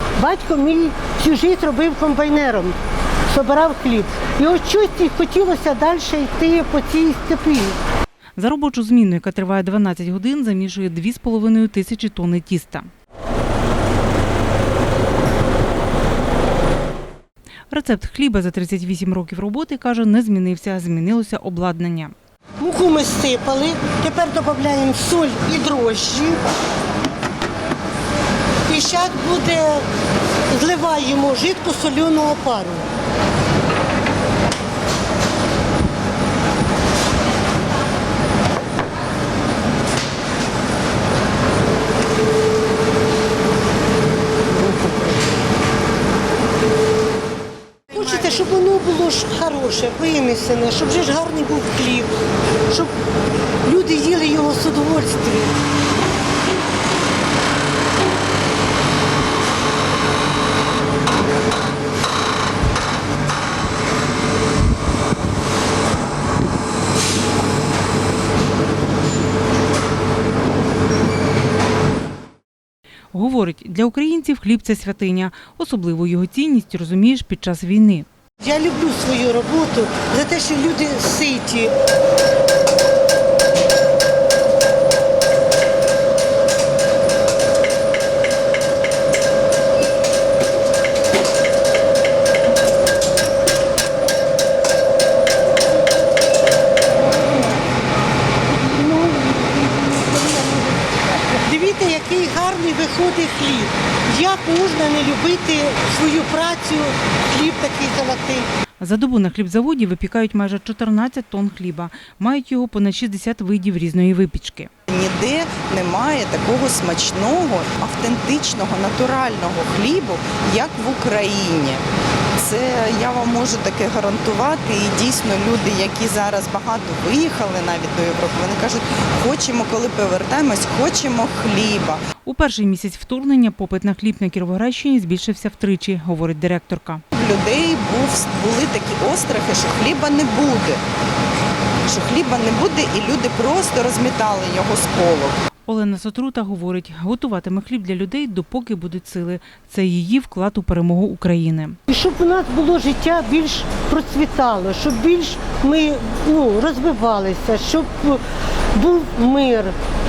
Батько мій всю життя робив комбайнером, собирав хліб. І от щось хотілося далі йти по цій степі. За робочу зміну, яка триває 12 годин, замішує 2,5 тисячі тонни тіста. Рецепт хліба за 38 років роботи, каже, не змінився. Змінилося обладнання. Муку ми сипали, тепер додаємо соль і дрожжі. І зараз буде, зливаємо жидку соляного пару. Було ж хороше, вимісене, щоб вже ж гарний був хліб, щоб люди їли його з удовольствием. Говорить, для українців хліб це святиня. Особливу його цінність розумієш під час війни. Я люблю свою роботу за те, що люди ситі. Дивіться, який гарний виходить хліб. Як можна не любити свою працю, хліб такий золотий. За добу на хлібзаводі випікають майже 14 тонн хліба. Мають його понад 60 видів різної випічки. Ніде немає такого смачного, автентичного, натурального хлібу, як в Україні. Це я вам можу таке гарантувати. І дійсно люди, які зараз багато виїхали навіть до Європи, вони кажуть, хочемо, коли повертаємось, хочемо хліба. У перший місяць вторгнення попит на хліб на Кіровоградщині збільшився втричі, говорить директорка. В людей був, були такі острахи, що хліба не буде. Що хліба не буде, і люди просто розмітали його з полок. Олена Сотрута говорить, готуватиме хліб для людей, допоки будуть сили. Це її вклад у перемогу України. І щоб у нас було життя більш процвітало, щоб більш ми ну, розвивалися, щоб був мир,